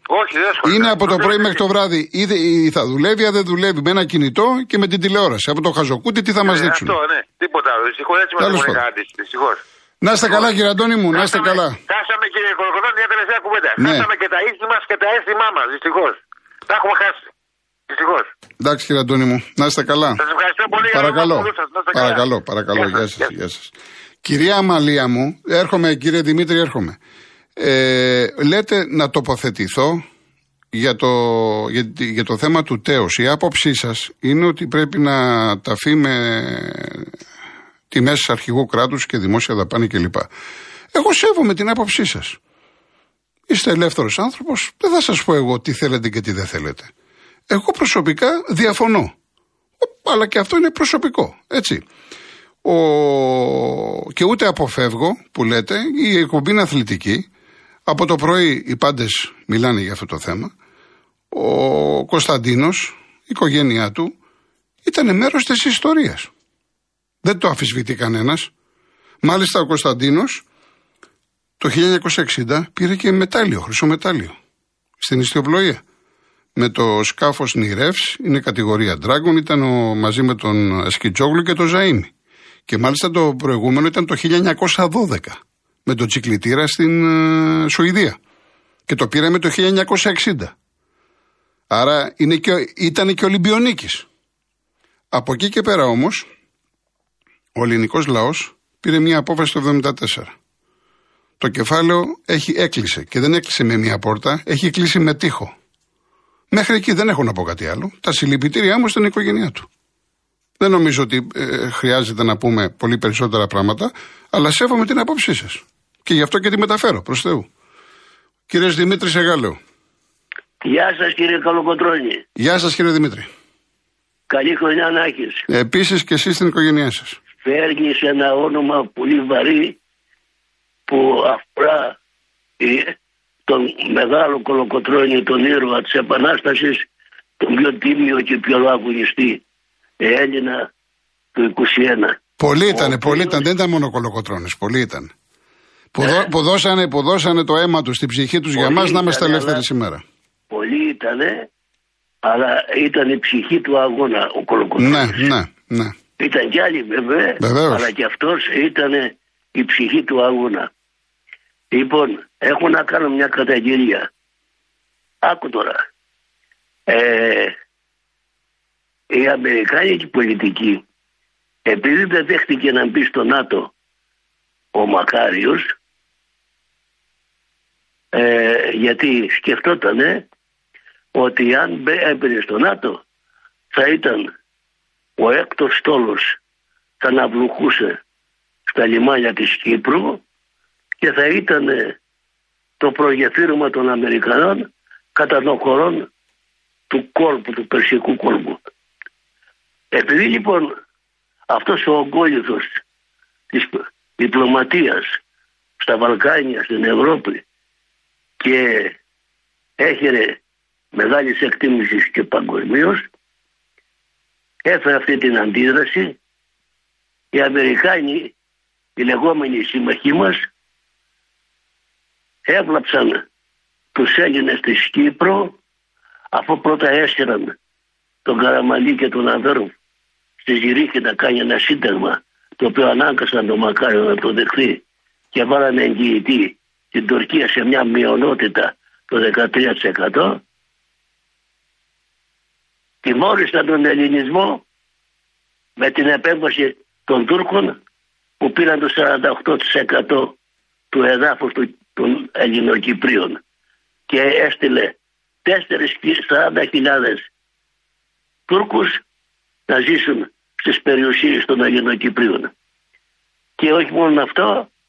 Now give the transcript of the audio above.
Όχι, δεν ασχολείται. Είναι από το πρωί Δεν- μέχρι το βράδυ. Ή, δε- ή θα δουλεύει, αν δεν δουλεύει με ένα κινητό και με την τηλεόραση. Από το χαζοκούτι τι θα μας Ε, δείξουν; Αυτό, ναι. Τίποτα άλλο. Δυστυχώς έτσι μας Τέλος έχουν πάντων. κρατήσει. Δυστυχώς. Να είστε καλά, κύριε Αντώνη μου, να είστε καλά. Χάσαμε κύριε Κολοκοτρώνη μια τελευταία κουβέντα. Ναι. Χάσαμε και τα ήθη μας και τα αίσθημά μας. Δυστυχώς. Τα έχουμε χάσει. Δυστυχώς. Εντάξει, κύριε Αντώνη μου, να είστε καλά. Σας ευχαριστώ πολύ για Παρακαλώ, τον σας. Να είστε καλά. παρακαλώ, παρακαλώ. Γεια Γεια σας, σας, γεια σας. Κυρία Αμαλία μου, έρχομαι, κύριε Δημήτρη, έρχομαι. Ε, λέτε να τοποθετηθώ για το, για, τη- για το θέμα του τέος. Η άποψή σας είναι ότι πρέπει να ταφεί με τιμές αρχηγού κράτους και δημόσια δαπάνη κλπ. Εγώ σέβομαι την άποψή σας. Είστε ελεύθερος άνθρωπος, δεν θα σας πω εγώ τι θέλετε και τι δεν θέλετε. Εγώ προσωπικά διαφωνώ. Αλλά και αυτό είναι προσωπικό, έτσι. Ο... Και ούτε αποφεύγω που λέτε, η εκπομπή είναι αθλητική. Από το πρωί οι πάντες μιλάνε για αυτό το θέμα. Ο Κωνσταντίνος, η οικογένειά του, ήταν μέρος της ιστορίας. Δεν το αφισβητεί κανένας. Μάλιστα ο Κωνσταντίνος το 1960 πήρε και μετάλλιο, χρυσό μετάλλιο, στην ιστιοπλοεία. Με το σκάφος Νιρεύς, είναι κατηγορία Dragon, ήταν ο, μαζί με τον Σκιτζόγλου και τον Ζαΐμι. Και μάλιστα το προηγούμενο ήταν το 1912, με τον Τσικλητήρα στην ε, Σουηδία. Και το πήραμε το 1960. Άρα είναι και, ήταν και Ολυμπιονίκης. Από εκεί και πέρα όμως, ο ελληνικός λαός πήρε μια απόφαση το 1974. Το κεφάλαιο έχει έκλεισε και δεν έκλεισε με μια πόρτα, έχει κλείσει με τείχο. Μέχρι εκεί δεν έχω να πω κάτι άλλο. Τα συλληπιτήριά μου στην οικογένειά του. Δεν νομίζω ότι ε, χρειάζεται να πούμε πολύ περισσότερα πράγματα, αλλά σέβομαι την απόψή σας. Και γι' αυτό και τη μεταφέρω προς Θεού. Κύριε Δημήτρη Εγάλεο. Γεια σας κύριε Καλοκοτρώνη. Γεια σας κύριε Δημήτρη. Καλή χρονιά να έχεις. Επίσης και εσείς στην οικογένειά σας. Φέρνει ένα όνομα πολύ βαρύ που αφορά ε, τον μεγάλο Κολοκοτρώνη, τον ήρωα της Επανάστασης, τον πιο τίμιο και πιο αγωνιστή Έλληνα του 21. Πολλοί ήταν, Ο πολλοί οποίος- ήταν, δεν ήταν μόνο κολοκοτρώνες, πολλοί ήταν. Που, δώ- που, δώσανε, που δώσανε το αίμα τους στην ψυχή τους για Πολλοί μας να είμαστε ήταν, ελεύθεροι αλλά- σήμερα. Πολλοί ήτανε, αλλά ήταν η ψυχή του αγώνα ο Κολοκοτρώνης. Ναι, ναι, ναι. Ήταν κι άλλοι βέβαια, Βεβαίως. αλλά και αυτός ήταν η ψυχή του αγώνα. Λοιπόν, έχω να κάνω μια καταγγελία. Άκου τώρα. Ε, η Αμερικάνικη πολιτική, επειδή δεν δέχτηκε να μπει στο ΝΑΤΟ ο Μακάριος, ε, γιατί σκεφτότανε ότι αν μπε- έμπαινε στο ΝΑΤΟ θα ήταν ο έκτος στόλος θα ναυλουχούσε στα λιμάνια της Κύπρου και θα ήταν το προγεφύρωμα των Αμερικανών κατά των χωρών του κόλπου, του Περσικού κόλπου. Επειδή λοιπόν αυτός ο ογκόλυθος της διπλωματίας στα Βαλκάνια, στην Ευρώπη και έχερε μεγάλης εκτίμησης και παγκοσμίως, έφερε αυτή την αντίδραση. Οι Αμερικάνοι, οι λεγόμενοι σύμμαχοί μας, έβλαψαν τους Έλληνες της Κύπρου αφού πρώτα έσυραν τον Καραμαλή και τον Αβέρου στη Ζηρίχη να κάνει ένα σύνταγμα το οποίο ανάγκασαν τον Μακάριο να το δεχθεί. Και βάλανε εγγυητή την Τουρκία σε μια μειονότητα το 13% τιμώρησαν τον ελληνισμό με την επέμβαση των Τούρκων που πήραν το 48% του εδάφους του, των Ελληνοκυπρίων. Και έστειλε 4.000 Τούρκους να ζήσουν στις περιουσίες των Ελληνοκυπρίων. Και όχι μόνο αυτό,